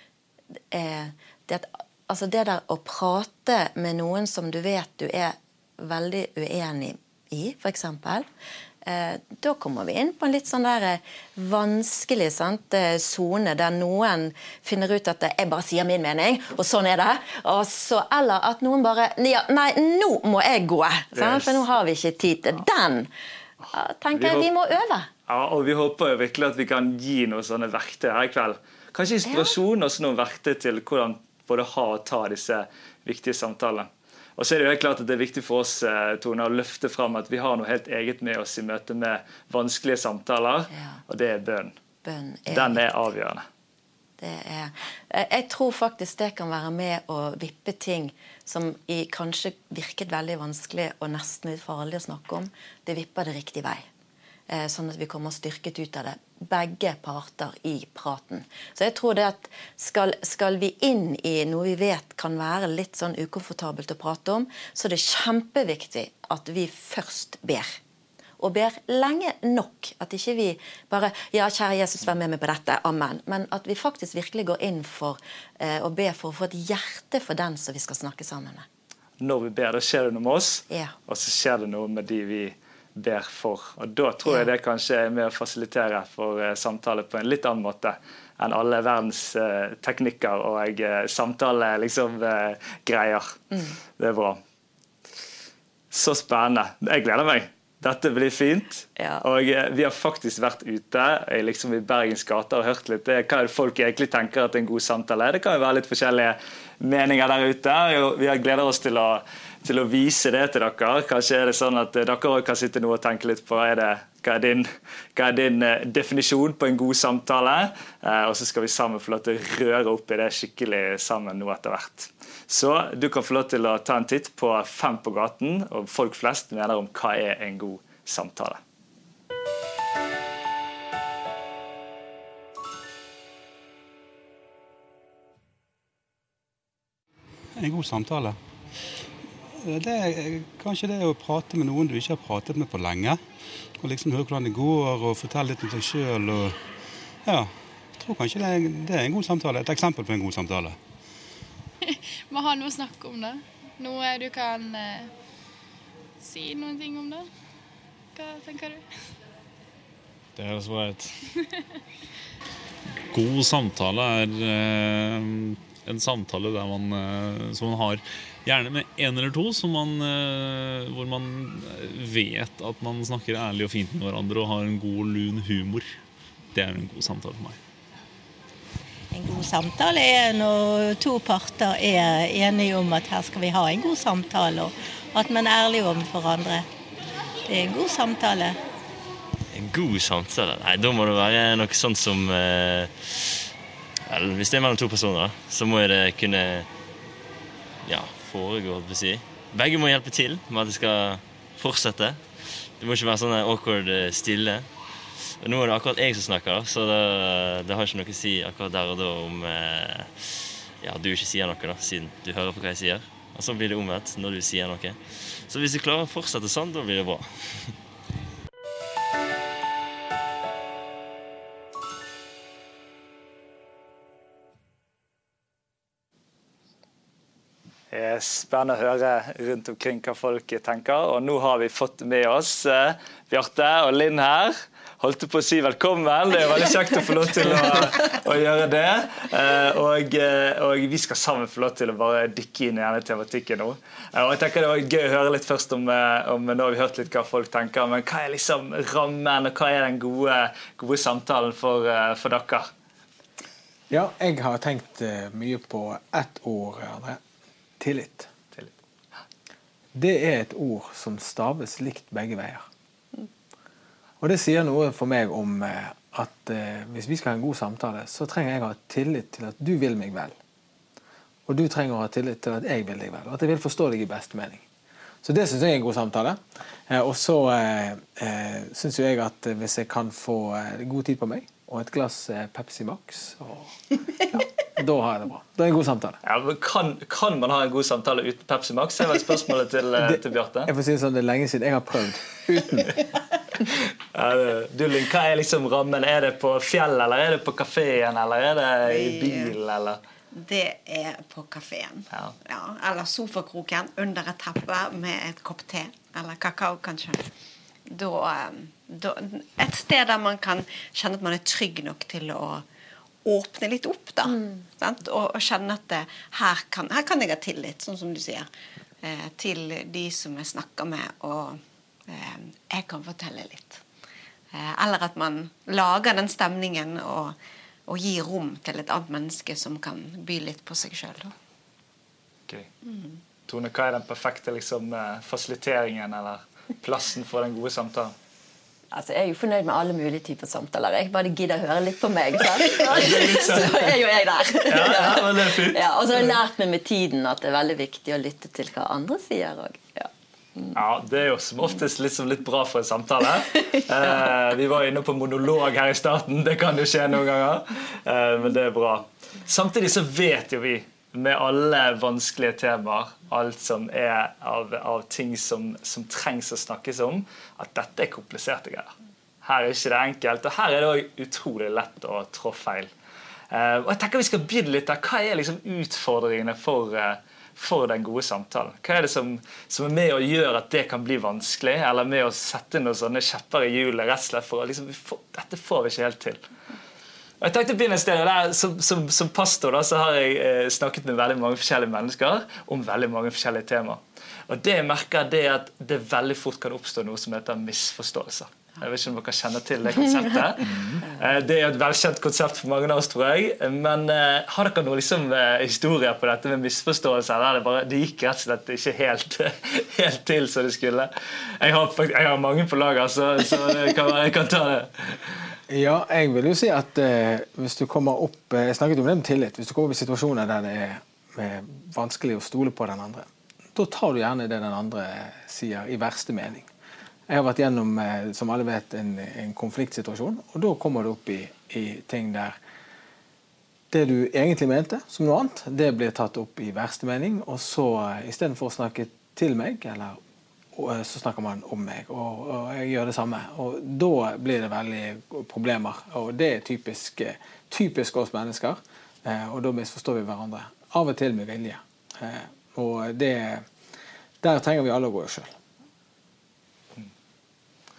eh, det, at, altså det der å prate med noen som du vet du er veldig uenig i, f.eks. Eh, da kommer vi inn på en litt sånn der eh, vanskelig eh, sone, der noen finner ut at 'jeg bare sier min mening', og sånn er det. Så, eller at noen bare ja, 'Nei, nå må jeg gå', yes. for nå har vi ikke tid til den. tenker jeg vi må øve. Ja, og Vi håper jo virkelig at vi kan gi noen sånne verktøy her i kveld. Kanskje inspirasjon og noen verktøy til hvordan både ha og ta disse viktige samtalene. Og så er det jo helt klart at det er viktig for oss eh, Tone, å løfte fram at vi har noe helt eget med oss i møte med vanskelige samtaler, ja. og det er bønn. bønn er Den er avgjørende. Det er, jeg tror faktisk det kan være med å vippe ting som i kanskje virket veldig vanskelig og nesten litt farlig å snakke om. Det vipper det riktig vei. Eh, sånn at vi kommer styrket ut av det. Begge parter i praten. Så jeg tror det at skal, skal, vi inn i noe vi vet kan være litt sånn ukomfortabelt å prate om, så er det kjempeviktig at vi først ber. Og ber lenge nok. At ikke vi bare Ja, kjære Jesus, vær med meg på dette. Amen. Men at vi faktisk virkelig går inn for eh, å be for å få et hjerte for den som vi skal snakke sammen med. Når vi ber, da skjer det noe med oss, ja. og så skjer det noe med de vi ber for. Og Da tror jeg det kanskje er med å fasilitere for uh, samtale på en litt annen måte enn alle verdens uh, teknikker og uh, samtalegreier. Liksom, greier. mm. Det er bra. Så spennende. Jeg gleder meg. Dette blir fint. Ja. Og vi har faktisk vært ute liksom i Bergens gater og hørt litt hva folk egentlig tenker at en god samtale er. Det kan jo være litt forskjellige meninger der ute. Vi gleder oss til å til å vise det til dere. Kanskje er det sånn at dere òg kan sitte nå og tenke litt på er det, hva er din, hva er din uh, definisjon på en god samtale. Uh, og så skal vi sammen få lov til å røre opp i det skikkelig sammen nå etter hvert. Så du kan få lov til å ta en titt på Fem på gaten, og folk flest mener om hva er en god samtale. En god samtale det er kanskje det å prate med noen du ikke har pratet med på lenge. Og liksom høre hvordan det går, og fortelle litt om seg sjøl. Ja, jeg tror kanskje det er, det er, en god samtale. Et eksempel på en god samtale. Må ha noe å snakke om, da. Noe du kan eh, si noen ting om, da. Hva tenker du? Det høres bra ut. God samtale er eh, en samtale der man, eh, som man har Gjerne med en eller to man, eh, hvor man vet at man snakker ærlig og fint med hverandre og har en god, lun humor. Det er en god samtale for meg. En god samtale er når to parter er enige om at her skal vi ha en god samtale, og at man er ærlig overfor hverandre. Det er en god samtale. En god samtale? Nei, da må det være noe sånt som eh, hvis det er mellom to personer, så må det kunne ja, foregår. si. Begge må hjelpe til med at det skal fortsette. Det må ikke være sånn awkward eh, stille. Nå er det akkurat jeg som snakker, så det, det har ikke noe å si akkurat der og da om eh, ja, du ikke sier noe, da, siden du hører på hva jeg sier. Og så blir det omvendt når du sier noe. Så hvis du klarer å fortsette sånn, da blir det bra. spennende å høre rundt omkring hva folk tenker. Og nå har vi fått med oss eh, Bjarte og Linn her. Holdt på å si velkommen. Det er veldig kjekt å få lov til å, å gjøre det. Eh, og, eh, og, vi skal sammen få lov til å bare dykke inn i denne tematikken nå. Eh, og jeg tenker Det var gøy å høre litt først om, eh, om Nå har vi hørt litt hva folk tenker, men hva er liksom rammen, og hva er den gode, gode samtalen for, eh, for dere? Ja, jeg har tenkt mye på ett ord, André. Tillit. Tillit. Det er et ord som staves likt begge veier. Og det sier noe for meg om eh, at eh, hvis vi skal ha en god samtale, så trenger jeg å ha tillit til at du vil meg vel. Og du trenger å ha tillit til at jeg vil deg vel, og at jeg vil forstå deg i beste mening. Så det syns jeg er en god samtale. Eh, og så eh, syns jeg at hvis jeg kan få god tid på meg, og et glass Pepsi Max og, ja, Da har jeg det bra. Det er en god samtale. Ja, men kan, kan, man ha en god samtale uten Pepsi Max? Det er vel spørsmålet til, det, til Bjarte. Jeg får si det sånn, det er lenge siden jeg har prøvd uten. ja, Dulling, hva er liksom rammen? Er det på fjellet, eller er det på kafeen, eller er det i bil, eller? det er på kafeen. Ja. eller sofakroken under et teppe med et kopp te. Eller kakao, kanskje. Da, eh, da, et sted der man kan kjenne at man er trygg nok til å åpne litt opp. da, sant? Og, og kjenne at det, her, kan, her kan jeg ha tillit, sånn som du sier, eh, til de som jeg snakker med, og eh, jeg kan fortelle litt. Eh, eller at man lager den stemningen og, og gir rom til et annet menneske som kan by litt på seg sjøl. Gøy. Tone, hva er den perfekte liksom, eh, fasiliteringen eller plassen for den gode samtalen? Altså, Jeg er jo fornøyd med alle mulige typer samtaler. Jeg bare gidder å høre litt på meg. Så, Så er jo jeg der. Ja, ja, men det er fint. Ja, og så har jeg lært meg med tiden at det er veldig viktig å lytte til hva andre sier òg. Ja. Ja, Det er jo som oftest liksom litt bra for en samtale. Eh, vi var inne på monolog her i starten. Det kan jo skje noen ganger. Eh, men det er bra. Samtidig så vet jo vi med alle vanskelige temaer, alt som er av, av ting som, som trengs å snakkes om, at dette er kompliserte greier. Her er ikke det enkelt, og her er det også utrolig lett å trå feil. Uh, og jeg tenker Vi skal begynne litt der. Hva er liksom utfordringene for, uh, for den gode samtalen? Hva er det som, som er med å gjøre at det kan bli vanskelig, eller med å sette noen sånne kjepper i hjulet? rett og slett for å liksom, Dette får vi ikke helt til. Jeg tenkte å begynne et sted, der, som, som, som pastor da, så har jeg eh, snakket med veldig mange forskjellige mennesker om veldig mange forskjellige temaer. Og det jeg merker det er at det veldig fort kan oppstå noe som heter misforståelser. Jeg vet ikke om dere kjenner til det konseptet. Eh, Det er et velkjent konsept for mange av oss, tror jeg. Men eh, har dere noen liksom, historier på dette med misforståelser? Det, bare, det gikk rett og slett ikke helt, helt til som det skulle. Jeg har, jeg har mange på lager, så, så jeg kan jeg kan ta det. Ja, jeg vil jo si at eh, hvis du kommer opp eh, Jeg snakket om det med tillit. Hvis du kommer opp i situasjoner der det er eh, vanskelig å stole på den andre, da tar du gjerne det den andre sier, i verste mening. Jeg har vært gjennom, eh, som alle vet, en, en konfliktsituasjon, og da kommer du opp i, i ting der det du egentlig mente som noe annet, det blir tatt opp i verste mening, og så eh, istedenfor å snakke til meg, eller eh, så snakker man om meg, og, og jeg gjør det samme. Og da blir det veldig problemer. Og det er typisk, eh, typisk oss mennesker. Eh, og da misforstår vi hverandre. Av og til med vilje. Eh, og det Der trenger vi alle å gå oss sjøl.